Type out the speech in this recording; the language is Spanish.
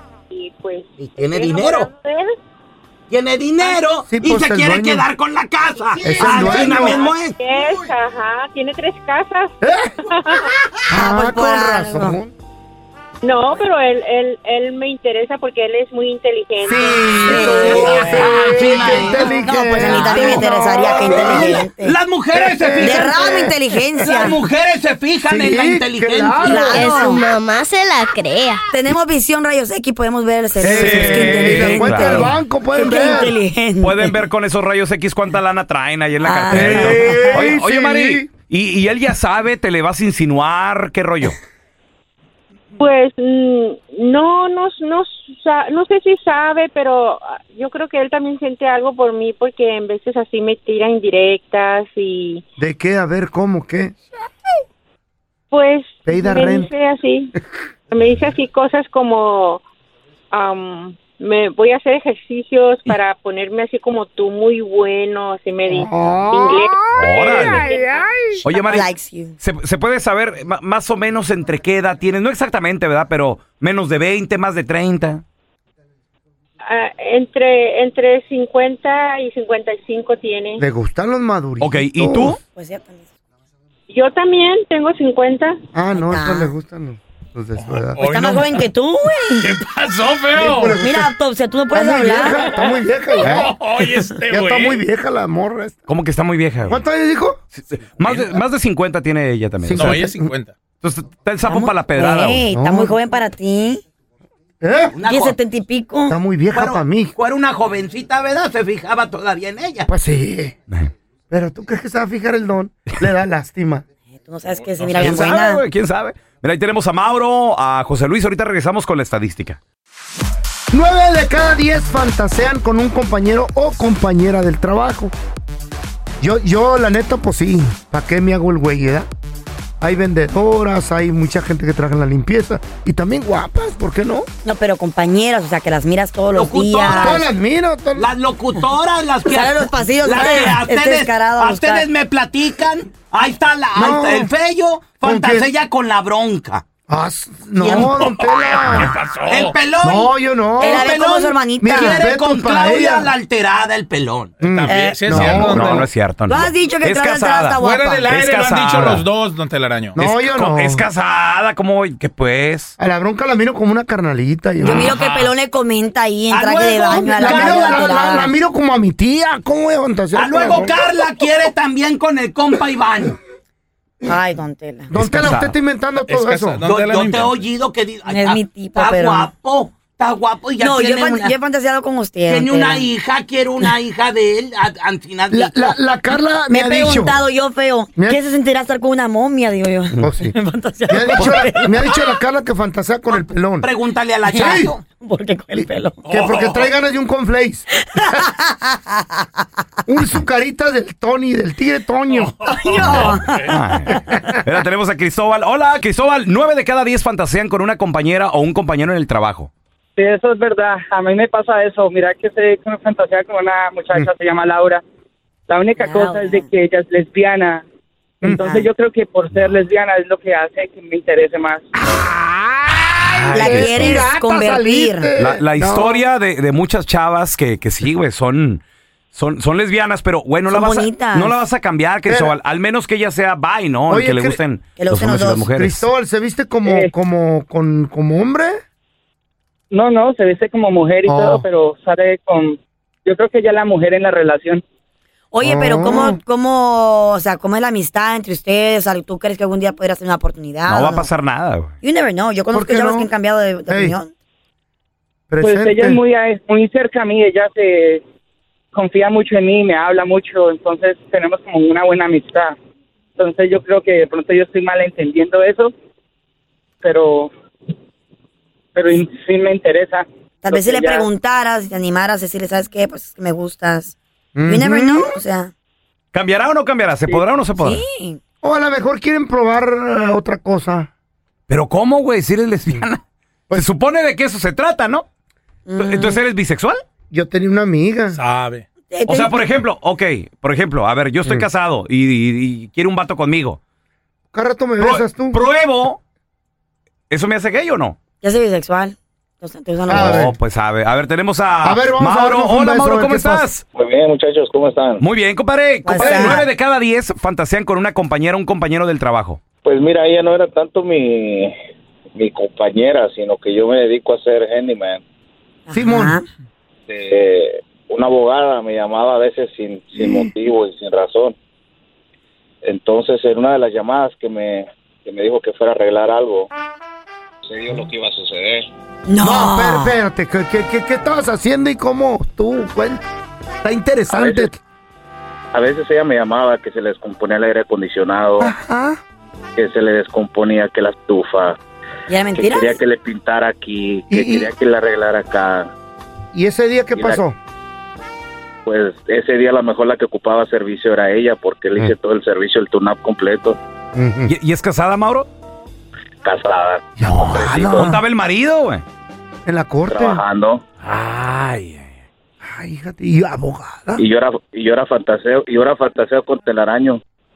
Y pues... Y tiene estoy dinero. enamorada de él. Tiene dinero Sí, y pues, se el quiere dueño. quedar con la casa. Ah, Es el Así dueño. mismo es. Es, ajá, tiene tres casas. Ah, Ah, pues, por con algo. razón. No, pero él, él, él me interesa porque él es muy inteligente. Sí, Sí, qué No, pues a mí también me inteligente. interesaría que Eh, inteligente. Las mujeres se fijan. Derrama Las inteligencia. mujeres se fijan en la Sí, inteligencia. claro. Claro. Que su mamá se la crea. Tenemos visión rayos X, podemos ver el cerebro. Sí, Es que y la inteligente. cuenta del claro. banco pueden Qué ver. inteligente. Pueden ver con esos rayos X cuánta lana traen ahí en la Ah. cartera. y todo. Sí, Oye, oye, sí. Mari, y, y él ya sabe, te le vas a insinuar, ¿qué rollo? Pues mm, no, no, no, sa- no sé si sabe, pero ah, yo creo que él también siente algo por mí porque en veces así me tira indirectas y ¿De qué? A ver, ¿cómo? ¿Qué? pues Peida me Ren. dice así, me dice así cosas como am, me voy a hacer ejercicios para ponerme así como tú muy bueno, así me dice inglés. Órale. Oye, Mari, Likes you. ¿se, se puede saber ma- más o menos entre qué edad tienes? No exactamente, ¿verdad? Pero menos de 20, más de 30. Ah, entre entre 50 y 55 tiene. Le gustan los maduritos. Ok, ¿y tú? Pues ya también. Yo también tengo 50. Ah, no, Ahí está. estos le gustan. los- Entonces, Oh, ¿verdad? Pues está más joven que tú, güey. ¿Qué pasó, feo? Mira, Autopsia, tú no puedes está pues, muy hablar. vieja, está muy vieja ya. Oye, este ya está güey. muy vieja la morra. esta. ¿Cómo que está muy vieja? güey? ¿Cuántos años dijo? Más de, más de 50 tiene ella también. No, ella es 50. Entonces está el sapo para la pedrada. güey. Güey, está muy joven para ti. ¿Eh? Una Tiene jo- setenta y pico. Está muy vieja Bueno, para mí. Cuando era una jovencita, ¿verdad? Se fijaba todavía en ella. Pues sí. Pero tú crees que se va a fijar el don. Le da lástima. Tú no sabes qué se mira bien ¿Quién sabe, buena. güey? ¿Quién sabe? Mira, ahí tenemos a Mauro, a José Luis. Ahorita regresamos con la estadística. Nueve de cada diez fantasean con un compañero o compañera del trabajo. Yo, yo la neta, pues sí. ¿Para qué me hago el güey, ¿verdad? Hay vendedoras, hay mucha gente que trabaja en la limpieza. Y también guapas, ¿por qué no? No, pero compañeras, o sea, que las miras todos los Locutoras. Todas días. las miro. todas las- Las locutoras, las que. Sale a los pasillos, las este- que a este ustedes, descarado a a ustedes buscar. me platican. Ahí está, la, ahí No. está el fello, ¿Con qué? fantasella con la bronca. Ah, s- no, don ¿Qué Tela. pasó? El pelón. No, yo no. Te la ve como su Mira, hermanita. Quiere respeto con para Claudia ella. Mm. la alterada, el pelón. También, sí es no, cierto. don No, Tela. no es cierto. Lo no. has dicho que es trae casada. hasta guapa. Fuera del Es aire lo han dicho casada. los dos, don Telaraño. No. es, yo co- no. Es casada, ¿cómo? ¿Qué pues? A la bronca la miro como una carnalita. Yo miro que Pelón le comenta ahí en A traje de luego, baño a la la, Claro, miro, cara Ah, la- la- la tirada. miro como a mi tía. ¿Cómo voy a fantasear? A con Ah, luego la bronca? Carla quiere también con el compa Iván. Ay, don Tela. Don Es Tela, casada. usted está inventando Es todo eso. casada. No, Yo, te la yo te he invento. oído que di- No es ah, mi tipo, está pero- guapo, está guapo y ya No, yo he tiene fan- una, yo he fantaseado con usted. tiene don una Tela. hija, quiere una hija de él, a- Antina La, dijo. la- la Carla Me me, he ha dicho. preguntado yo, feo, Me ha- ¿qué se sentirá estar con una momia? Digo yo. Oh, sí. Me fantasea Me ha con- dicho, me ha dicho la Carla que fantasea con el pelón. Pregúntale a la Chayo. Porque con el pelo. Que porque trae ganas de un conflace. un sucarita del Tony, del tigre Toño. Ah, Ay. Mira, tenemos a Cristóbal. Hola, Cristóbal. Nueve de cada diez fantasean con una compañera o un compañero en el trabajo. Sí, eso es verdad. A mí me pasa eso. Mira que se me fantasea con una muchacha, se llama Laura. La única Laura. cosa es de que ella es lesbiana. Entonces yo creo que por ser lesbiana es lo que hace que me interese más. La Qué quieres pirata convertir. saliste. La, la No. historia de, de muchas chavas que, que sí, güey, son, son, son lesbianas, pero güey, no, la Son vas a, bonitas. no la vas a cambiar, Cristóbal. Al menos que ella sea bi, ¿no? El Oye, que le Cri- gusten que le los gusten los hombres y las dos. mujeres. Cristóbal, ¿se viste como, Eh. como, con, como hombre? No, no, se viste como mujer y Oh. todo, pero sale con... Yo creo que ya la mujer en la relación. Oye, pero Oh. ¿cómo, cómo, o sea, cómo es la amistad entre ustedes? O sea, ¿Tú crees que algún día podrás tener una oportunidad? No o va a pasar nada, güey. You never know. Yo ¿Por conozco qué chavas no? que han cambiado de, de Ey. opinión. Pues Presente. ella es muy, a- muy cerca a mí, ella se confía mucho en mí, me habla mucho, entonces tenemos como una buena amistad. Entonces yo creo que de pronto yo estoy mal entendiendo eso, pero pero in- sí me interesa. Tal lo vez si que le ya- preguntaras, si te animaras, decirle, ¿sabes qué? Pues es que me gustas. Ujú. You never know. O sea, ¿Cambiará o no cambiará? ¿Se podrá o no se podrá? sí. O a lo mejor quieren probar eh, otra cosa. ¿Pero cómo, güey, si eres lesbiana? Pues Se supone de que eso se trata, ¿no? Mm. Entonces, ¿eres bisexual? Yo tenía una amiga. Sabe. O sea, por ejemplo, ok, por ejemplo, a ver, yo Mm. estoy casado y, y- y quiere un vato conmigo. Cada rato me Pro- besas tú. Pruebo. ¿Eso me hace gay o no? Ya soy bisexual. Te usan- te usan los A No, dos. ver. pues a ver. A ver, tenemos a, A ver, vamos a Mauro. darnos un beso, Hola, a Mauro, ver ¿cómo qué pasa. estás? Muy bien, muchachos, ¿cómo están? Muy bien, compadre. Compadre, What's up? nueve de cada diez fantasean con una compañera o un compañero del trabajo. Pues mira, ella no era tanto mi, mi compañera, sino que yo me dedico a ser handyman. Ajá. Simón. Eh, una abogada me llamaba a veces sin, sin motivo y sin razón. Entonces, en una de las llamadas que me, que me dijo que fuera a arreglar algo, se dio lo que iba a suceder. Ah. No, espera, No. espérate, ¿qué, qué, qué, qué estabas haciendo y cómo tú? Bueno, está interesante. A veces ella me llamaba que se le descomponía el aire acondicionado, Ajá. que se le descomponía que la estufa, ¿Y era que mentira? quería que le pintara aquí, que Y- y- quería que le arreglara acá. ¿Y ese día qué Y la- pasó? Pues ese día a lo mejor la que ocupaba servicio era ella, porque le hice todo el servicio, el turn-up completo, Ujú. ¿Y, y es casada, Mauro? casada, Ah, No, ¿Dónde ala, estaba el marido, güey? en la corte. trabajando. Ay, Ay, híjate, y abogada. Y yo era, y yo era fantaseo, y yo era fantaseo con telaraño.